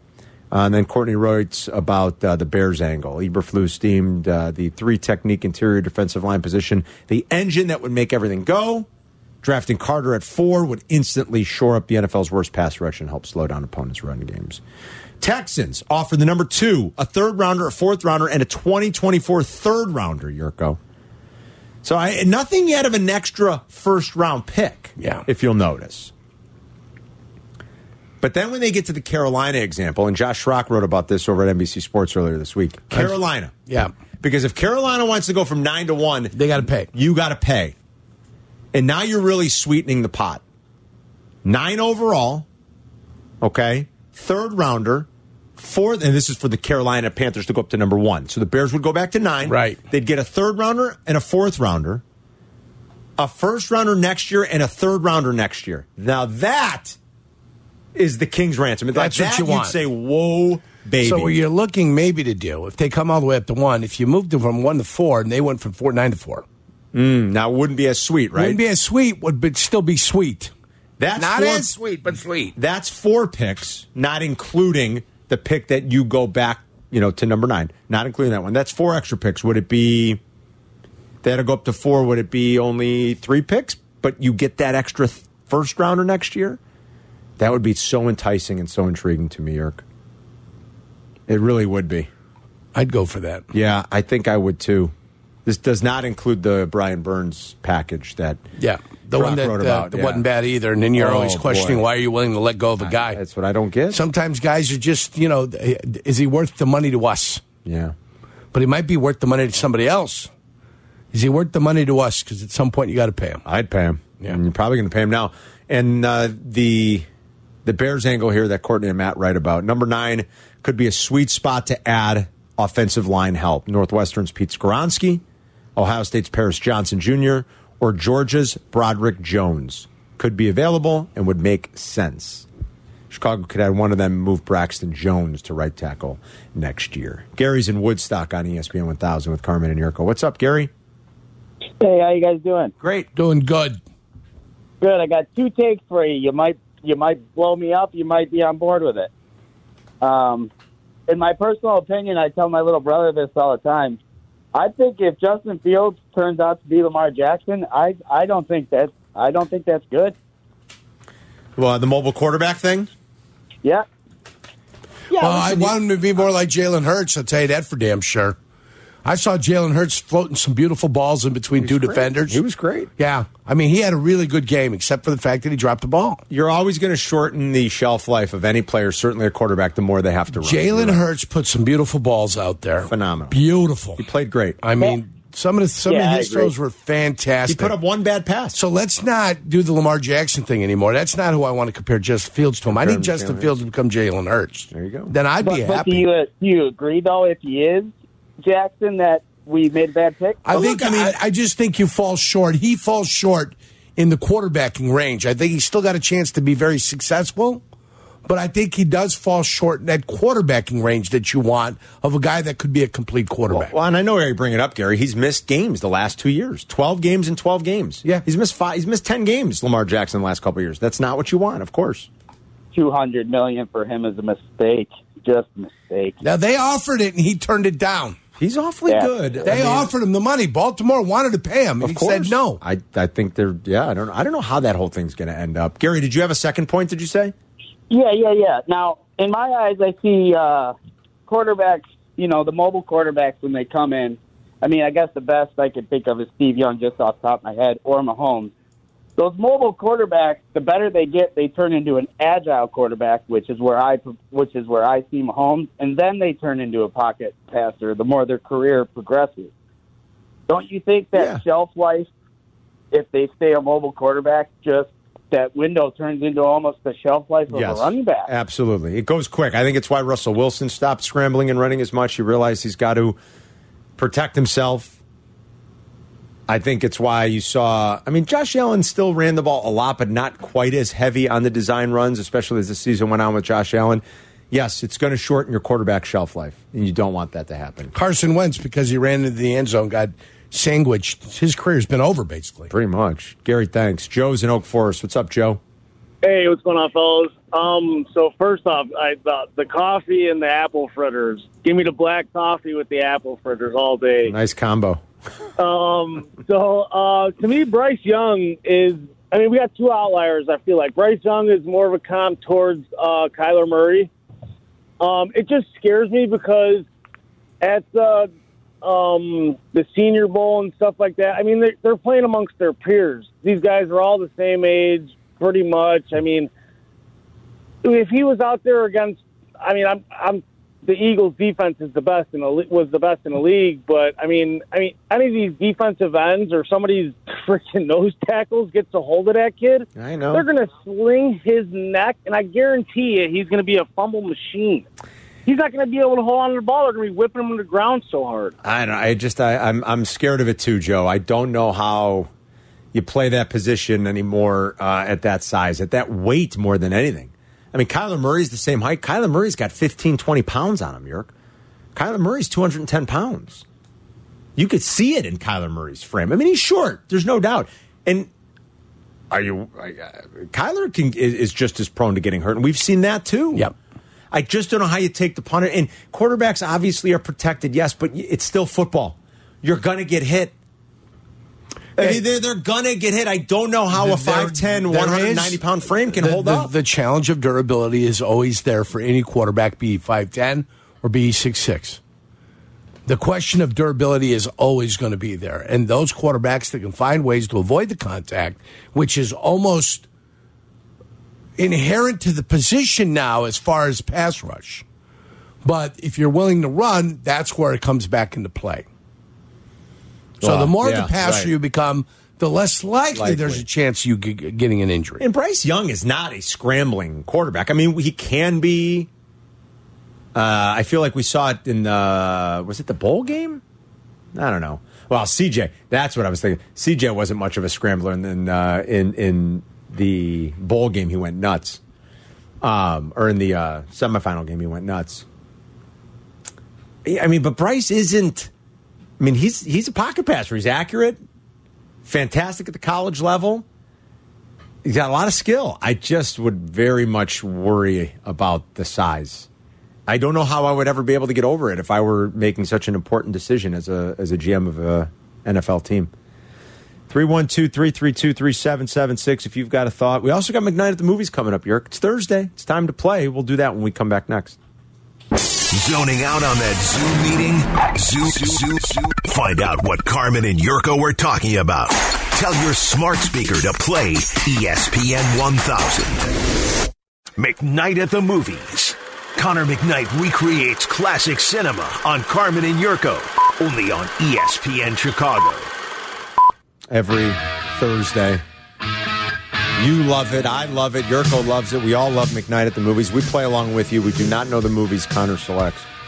Uh, and then Courtney writes about uh, the Bears angle. Eberflus deemed uh, the three technique interior defensive line position the engine that would make everything go. Drafting Carter at four would instantly shore up the NFL's worst pass rush and help slow down opponents' run games. Texans offer the number two, a third rounder, a fourth rounder, and a 2024 third rounder, Yurko. So I, nothing yet of an extra first round pick, Yeah. if you'll notice. But then when they get to the Carolina example, and Josh Schrock wrote about this over at NBC Sports earlier this week Carolina. Yeah. Because if Carolina wants to go from nine to one, They got to pay. you got to pay. And now you're really sweetening the pot. Nine overall, okay, third rounder, fourth, and this is for the Carolina Panthers to go up to number one. So the Bears would go back to nine. Right. They'd get a third rounder and a fourth rounder, a first rounder next year, and a third rounder next year. Now that is the King's ransom. Like That's what that you want. would say, whoa, baby. So what you're looking maybe to do if they come all the way up to one, if you moved them from one to four and they went from four nine to four, now it wouldn't be as sweet, right? wouldn't be as sweet, would but still be sweet. That's Not four- as sweet, but sweet. That's four picks, not including the pick that you go back, you know, to number nine, not including that one. That's four extra picks. Would it be that'll go up to four? Would it be only three picks? But you get that extra th- first rounder next year. That would be so enticing and so intriguing to me, Irk. It really would be. I'd go for that. Yeah, I think I would too. This does not include the Brian Burns package that. Yeah, the Brock one that, wrote uh, about, that yeah. wasn't bad either, and then you're Oh, always questioning boy. why are you willing to let go of a guy. That's what I don't get. Sometimes guys are just you know, eh, is he worth the money to us? yeah. But he might be worth the money to somebody else. Is he worth the money to us? Because at some point you got to pay him. I'd pay him. Yeah. And you're probably going to pay him now. And uh, the the Bears angle here that Courtney and Matt write about number nine could be a sweet spot to add offensive line help. Northwestern's Pete Skoronsky, Ohio State's Paris Johnson Jr., or Georgia's Broderick Jones could be available and would make sense. Chicago could add one of them, and move Braxton Jones to right tackle next year. Gary's in Woodstock on E ESPN 1000 with Carmen and Yurko. What's up, Gary? Hey, how you guys doing? Great. Doing good. Good. I got two takes for you. You might you might blow me up. You might be on board with it. Um, in my personal opinion, I tell my little brother this all the time. I think if Justin Fields turns out to be Lamar Jackson, I I don't think that I don't think that's good. Well, the mobile quarterback thing? Yeah. Yeah. Well, I listen, want him to be more like Jalen Hurts. I'll tell you that for damn sure. I saw Jalen Hurts floating some beautiful balls in between two defenders. He was great. yeah, I mean he had a really good game, except for the fact that he dropped the ball. You're always going to shorten the shelf life of any player, certainly a quarterback, the more they have to run. Jalen You're right. Hurts put some beautiful balls out there. Phenomenal. Beautiful. He played great. I mean, some of the some Yeah, of I his agree. throws were He fantastic. put up one bad pass. so let's not do the Lamar Jackson thing anymore. That's not who I want to compare Justin Fields to him. I Compare need him to Justin Jalen Fields to become Jalen Hurts. There you go. Then I'd but, be but do happy. you do you agree though if he is Jackson that we made a bad pick? I Well, think. look, I mean, I, I- just think you fall short. He falls short in the quarterbacking range. I think he's still got a chance to be very successful, but I think he does fall short in that quarterbacking range that you want of a guy that could be a complete quarterback. well, and I know where you bring it up, Gary. He's missed games the last two years. Twelve games in twelve games. Yeah. He's missed five he's missed ten games, Lamar Jackson, the last couple of years. That's not what you want, of course. Two hundred million for him is a mistake. Just a mistake. now they offered it and he turned it down. He's awfully Yeah. good. They I mean, offered him the money. Baltimore wanted to pay him, and of he course. said no. I, I think they're yeah, I don't know. I don't know how that whole thing's gonna end up. Gary, did you have a second point, did you say? Yeah, yeah, yeah. Now, in my eyes, I see uh, quarterbacks, you know, the mobile quarterbacks when they come in. I mean, I guess the best I could think of is Steve Young just off the top of my head or Mahomes. Those mobile quarterbacks, the better they get, they turn into an agile quarterback, which is where I which is where I see Mahomes, and then they turn into a pocket passer the more their career progresses. Don't you think that Yeah. shelf life if they stay a mobile quarterback, just that window turns into almost the shelf life of a running back. Absolutely. It goes quick. I think it's why Russell Wilson stopped scrambling and running as much. He realized he's got to protect himself. I think it's why you saw. I mean, Josh Allen still ran the ball a lot, but not quite as heavy on the design runs, especially as the season went on with Josh Allen. Yes, it's going to shorten your quarterback shelf life, and you don't want that to happen. Carson Wentz, because he ran into the end zone, got sandwiched. His career's been over, basically. Pretty much. Gary, thanks. Joe's in Oak Forest. What's up, Joe? Hey, what's going on, fellas? Um, so first off, I thought the coffee and the apple fritters. Give me the black coffee with the apple fritters all day. Nice combo. Um, so uh, to me, Bryce Young is I mean, we got two outliers. I feel like Bryce Young is more of a comp towards uh, Kyler Murray. Um, it just scares me because at the um, the Senior Bowl and stuff like that. I mean, they're, they're playing amongst their peers. These guys are all the same age, pretty much. I mean, if he was out there against, I mean, I'm, I'm the Eagles' defense is the best in the le- was the best in the league. But I mean, I mean, any of these defensive ends or somebody's freaking nose tackles gets a hold of that kid, I know. they're gonna sling his neck, and I guarantee you, he's gonna be a fumble machine. He's not going to be able to hold on to the ball. They're going to be whipping him to the ground so hard. I don't. I just. I, I'm. I'm scared of it too, Joe. I don't know how you play that position anymore uh, at that size, at that weight, more than anything. I mean, Kyler Murray's the same height. Kyler Murray's got 15, 20 pounds on him, Yerk. Kyler Murray's 210 pounds. You could see it in Kyler Murray's frame. I mean, he's short. There's no doubt. And are you? I- I- Kyler can, is, is just as prone to getting hurt, and we've seen that too. Yep. I just don't know how you take the punter. And quarterbacks obviously are protected, yes, but y- it's still football. You're gonna get hit. I mean, they're, they're gonna get hit. I don't know how a There- 5'10", there 190 is- pound frame can the, hold the, up. The challenge of durability is always there for any quarterback, be he 5'10 or be he 6'6. The question of durability is always going to be there. And those quarterbacks that can find ways to avoid the contact, which is almost inherent to the position now as far as pass rush. But if you're willing to run, that's where it comes back into play. So Wow. the more Yeah, the passer right. you become, the less likely, Likely. there's a chance you g- getting an injury. And Bryce Young is not a scrambling quarterback. I mean, he can be. Uh, I feel like we saw it in the was it the bowl game? I don't know. Well, CJ, that's what I was thinking. CJ wasn't much of a scrambler, and then uh, in in the bowl game he went nuts, um, or in the uh, semifinal game he went nuts. Yeah, I mean, but Bryce isn't. I mean, he's he's a pocket passer. He's accurate, fantastic at the college level he's got a lot of skill. I just would very much worry about the size. I don't know how I would ever be able to get over it if I were making such an important decision as a as a GM of a NFL team. 312-332-3776 if you've got a thought. We also got McKnight at the movies coming up, York. It's Thursday. It's time to play. We'll do that when we come back next. Zoning out on that Zoom meeting? Zoo, zoo, zoo. Find out what Carmen and Yurko were talking about. Tell your smart speaker to play E ESPN 1000. McKnight at the Movies. Connor McKnight recreates classic cinema on Carmen and Yurko. Only on E ESPN Chicago. every Thursday. You love it. I love it. Yurko loves it. We all love McKnight at the movies. We play along with you. We do not know the movies Connor selects.